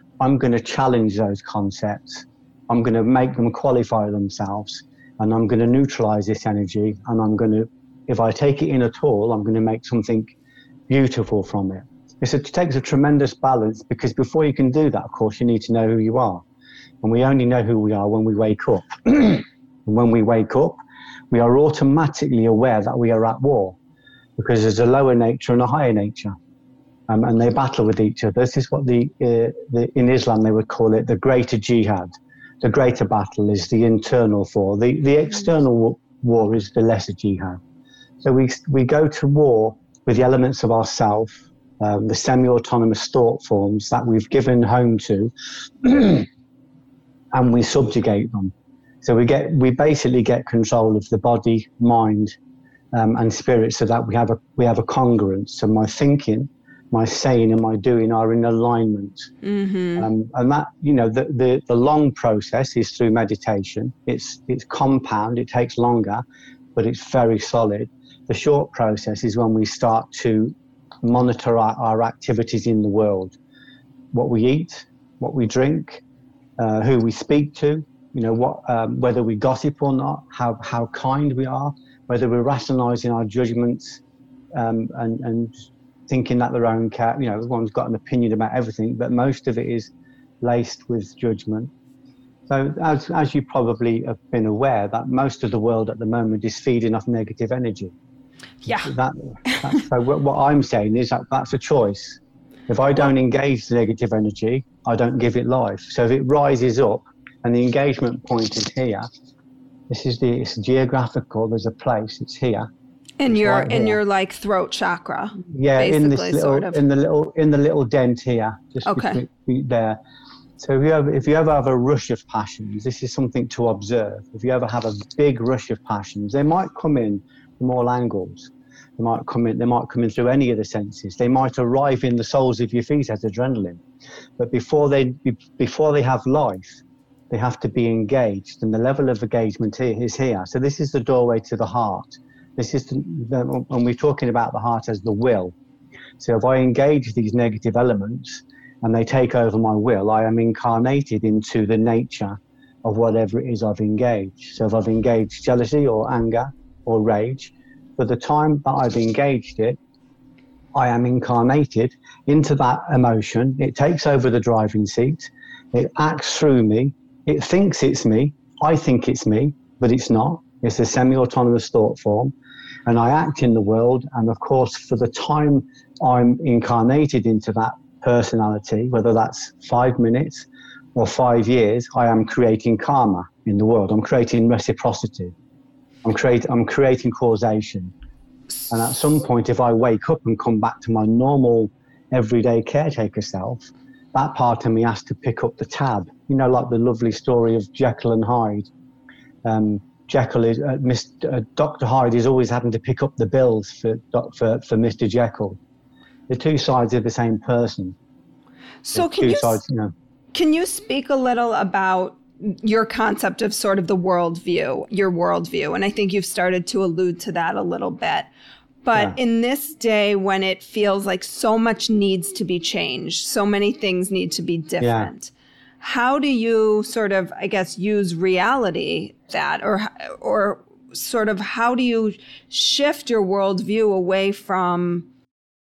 I'm going to challenge those concepts. I'm going to make them qualify themselves, and I'm going to neutralize this energy. And I'm going to, if I take it in at all, I'm going to make something beautiful from it. It's it takes a tremendous balance because before you can do that, of course, you need to know who you are. And we only know who we are when we wake up. when we wake up, we are automatically aware that we are at war because there's a lower nature and a higher nature. Um, and they battle with each other. This is what the, uh, the, in Islam they would call it the greater jihad. The greater battle is the internal war. The, the external war is the lesser jihad. So we, we go to war with the elements of ourself um, the semi-autonomous thought forms that we've given home to, and we subjugate them. So we get we basically get control of the body, mind, um, and spirit, so that we have a we have a congruence. So my thinking, my saying, and my doing are in alignment. Mm-hmm. Um, and that you know the, the the long process is through meditation. It's it's compound. It takes longer, but it's very solid. The short process is when we start to monitor our, our activities in the world, what we eat, what we drink, uh, who we speak to, you know, what, um, whether we gossip or not, how, how kind we are, whether we're rationalizing our judgments um, and, and thinking that their own cat, you know, everyone's got an opinion about everything, but most of it is laced with judgment. So, as, as you probably have been aware, that most of the world at the moment is feeding off negative energy. Yeah. That, so what I'm saying is that that's a choice. If I don't engage the negative energy, I don't give it life. So if it rises up, and the engagement point is here, this is the it's geographical. There's a place. It's here. In your right in your like throat chakra. Yeah, in this little sort of. in the little in the little dent here, just okay. there. So if you ever if you ever have a rush of passions, this is something to observe. If you ever have a big rush of passions, they might come in from all angles. They might come in. They might come in through any of the senses. They might arrive in the soles of your feet as adrenaline, but before they before they have life, they have to be engaged, and the level of engagement is here. So this is the doorway to the heart. This is the, the when we're talking about the heart as the will. So if I engage these negative elements and they take over my will, I am incarnated into the nature of whatever it is I've engaged. So if I've engaged jealousy or anger, or rage, for the time that I've engaged it, I am incarnated into that emotion. It takes over the driving seat. It acts through me. It thinks it's me. I think it's me, but it's not. It's a semi autonomous thought form. And I act in the world. And of course, for the time I'm incarnated into that personality, whether that's five minutes or five years, I am creating karma in the world. I'm creating reciprocity. I'm, create, I'm creating causation. And at some point, if I wake up and come back to my normal, everyday caretaker self, that part of me has to pick up the tab. You know, like the lovely story of Jekyll and Hyde. Um, Jekyll is uh, Mr., uh, Dr. Hyde is always having to pick up the bills for, for, for Mr. Jekyll. The two sides of the same person. So, can you, sides, you know. can you speak a little about your concept of sort of the worldview, your worldview. And I think you've started to allude to that a little bit. But yeah. in this day when it feels like so much needs to be changed, so many things need to be different, yeah. how do you sort of, I guess, use reality that or, or sort of how do you shift your worldview away from